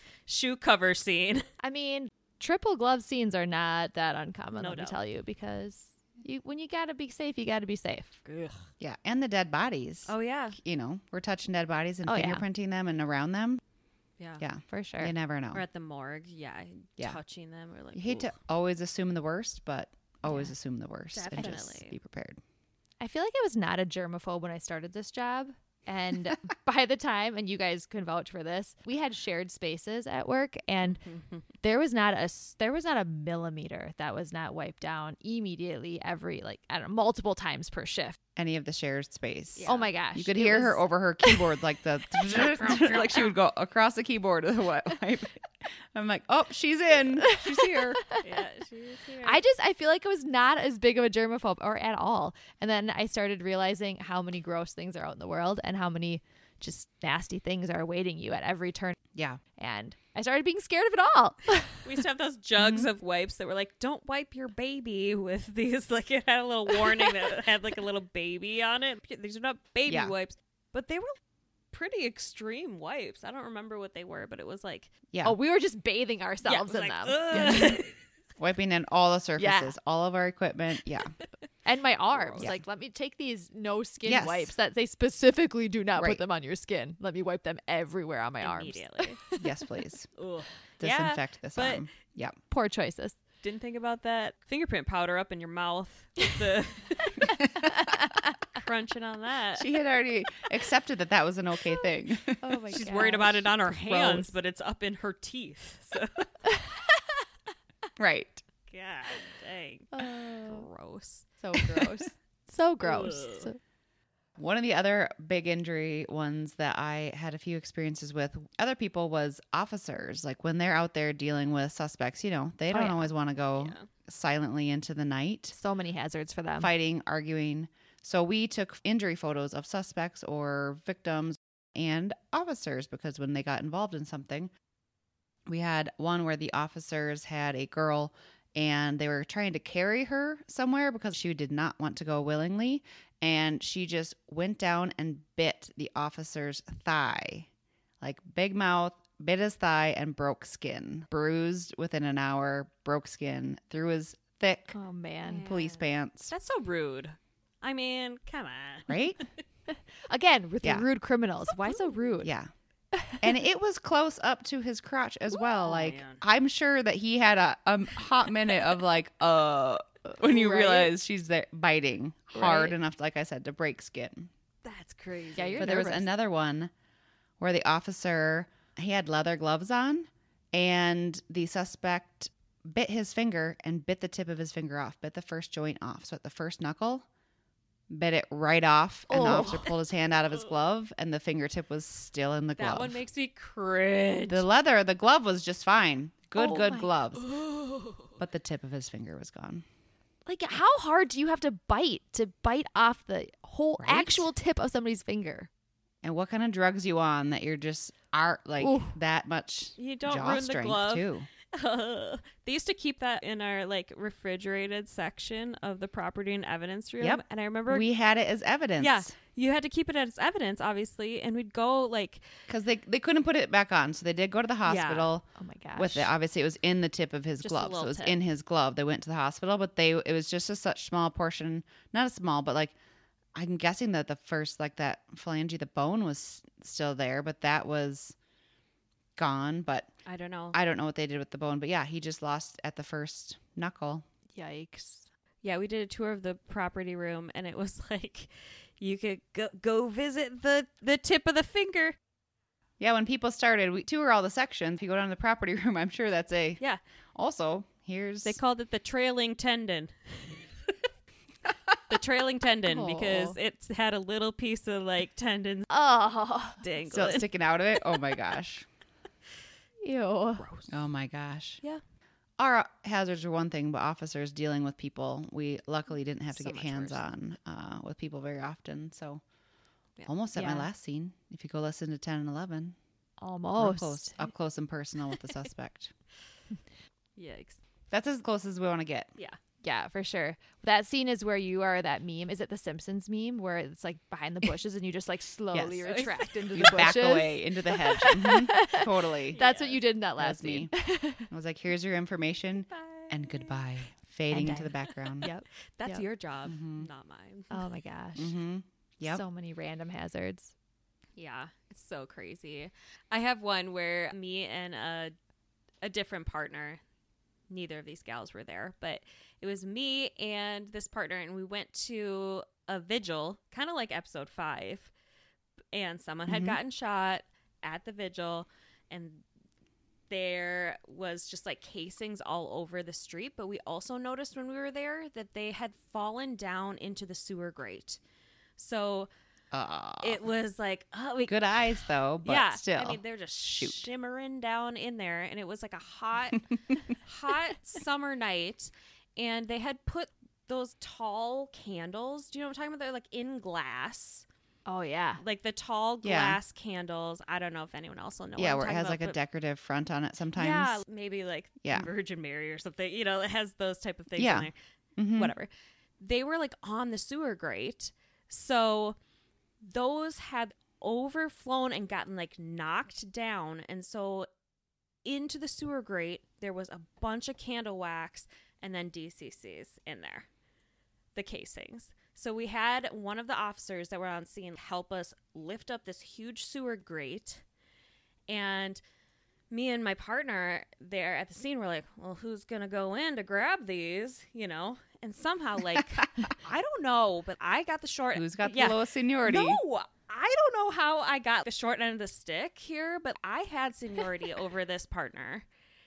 shoe cover scene I mean, triple glove scenes are not that uncommon, No let me tell you, because you when you gotta be safe, you gotta be safe. Yeah. And the dead bodies. oh yeah You know, we're touching dead bodies and Oh, yeah. fingerprinting them and around them. yeah Yeah. For sure. You never know. or at the morgue yeah, Yeah. touching them or like You hate to always assume the worst, but always Yeah. assume the worst and just be prepared. I feel like I was not a germaphobe when I started this job. And by the time, and you guys can vouch for this, we had shared spaces at work, and there was not a there was not a millimeter that was not wiped down immediately every like I don't know multiple times per shift. Any of the shared space. Yeah. Oh my gosh, You could hear her over her keyboard like the like she would go across the keyboard with a wet wipe. I'm like, oh, she's in. She's here. yeah she's here. I just I feel like I was not as big of a germaphobe or at all. And then I started realizing how many gross things are out in the world and how many just nasty things are awaiting you at every turn. Yeah. And I started being scared of it all. we used to have those jugs mm-hmm. of wipes that were like don't wipe your baby with these like it had a little warning that had like a little baby on it these are not baby Yeah. wipes but they were pretty extreme wipes i don't remember what they were but it was like Yeah. oh, we were just bathing ourselves was in like, them. "Ugh." Wiping in all the surfaces, Yeah. all of our equipment. Yeah. And my arms. Gross. Like, let me take these no skin Yes. wipes that they specifically do not Right. put them on your skin. Let me wipe them everywhere on my arms. immediately yes, please. Ugh. Yeah, Disinfect this but- arm. Yeah. Poor choices. didn't think about that fingerprint powder up in your mouth with the crunching on that She had already accepted that that was an okay thing. Oh my She's worried about it on her hands, Gross. but it's up in her teeth. So, right. God dang, Oh, gross. so gross. so gross. Ugh. One of the other big injury ones that I had a few experiences with other people was officers. Like when they're out there dealing with suspects, you know, they Oh, don't yeah. always want to go Yeah. silently into the night, So many hazards for them. fighting, arguing. So we took injury photos of suspects or victims and officers because when they got involved in something, we had one where the officers had a girl and they were trying to carry her somewhere because she did not want to go willingly and she just went down and bit the officer's thigh like big mouth bit his thigh and broke skin bruised within an hour broke skin through his thick Oh man. police pants That's so rude. I mean, come on. right Again, with Yeah. the rude criminals. Why so rude? yeah and it was close up to his crotch as well Oh, like man. i'm sure that he had a, a hot minute of like uh when you Right. realize she's there biting hard Right. enough like i said to break skin That's crazy. Yeah, you're but there was another one where the officer he had leather gloves on and the suspect bit his finger and bit the tip of his finger off bit the first joint off so at the first knuckle bit it right off and the Oh. officer pulled his hand out of his glove and the fingertip was still in the glove that one makes me cringe. the leather the glove was just fine good Oh good my- gloves but the tip of his finger was gone Like how hard do you have to bite to bite off the whole Right? actual tip of somebody's finger? and what kind of drugs you on that you're just are like Ooh. that much You don't jaw ruin the glove. too they used to keep that in our like refrigerated section of the property and evidence room. Yep. And I remember we had it as evidence Yeah. you had to keep it as evidence, obviously, and we'd go like because they they couldn't put it back on, so they did go to the hospital Oh my gosh. with it. Obviously, it was in the tip of his Just glove, so it was tip. in his glove. They went to the hospital, but they it was just a such small portion, not a small, but like I'm guessing that the first like that phalange, the bone was still there, but that was gone. But I don't know. I don't know what they did with the bone. But yeah, he just lost at the first knuckle. Yikes. yeah, we did a tour of the property room, and it was like you could go, go visit the the tip of the finger. Yeah, when people started, we tour all the sections. If you go down to the property room, I'm sure that's a Yeah, also here's they called it the trailing tendon. the trailing tendon because Aw. it had a little piece of like tendon Oh, dangling. still sticking out of it. Oh my gosh. Ew. Oh my gosh. Yeah. Our hazards are one thing, but officers dealing with people, we luckily didn't have to So get hands worse. on uh, with people very often. So Yeah. almost at my last scene. If you go listen to 10 and 11, Almost. close, up close and personal with the suspect. Yikes. That's as close as we want to get. Yeah, for sure. That scene is where you are that meme. Is it the Simpsons meme where it's like behind the bushes and you just like slowly Yes. retract into the bushes? You the back bushes? away into the hedge. Mhm. Totally. That's what you did in that That last was me. scene. I was like, here's your information and goodbye. Fading And into the background. yep. That's Yep. your job, Mhm. not mine. Oh my gosh. Mm-hmm. Yep. So many random hazards. Yeah, it's so crazy. I have one where me and a a different partner, neither of these gals were there, but it was me and this partner and we went to a vigil, kind of like episode 5. And someone had Mhm. gotten shot at the vigil and there was just like casings all over the street, but we also noticed when we were there that they had fallen down into the sewer grate. So Uh, it was like, oh, we good eyes though, but yeah, still. I mean, they're just Shoot. shimmering down in there, and it was like a hot, hot summer night, and they had put those tall candles. Do you know what I'm talking about? They're like in glass, Oh yeah. like the tall Yeah. glass candles. I don't know if anyone else will know. yeah, where it has talking like a decorative front on it sometimes. Yeah, maybe like Yeah. Virgin Mary or something. You know, it has those type of things. Yeah. in there. Mhm. whatever. They were like on the sewer grate. So those had overflown and gotten like knocked down. And so into the sewer grate, there was a bunch of candle wax and then DCCs in there, the casings. So we had one of the officers that were on scene help us lift up this huge sewer grate. And me and my partner there at the scene were like, well, who's going to go in to grab these? You know? And somehow, like, I don't know, but I got the short. Who's got the lowest seniority? No, I don't know how I got the short end of the stick here, but I had seniority over this partner.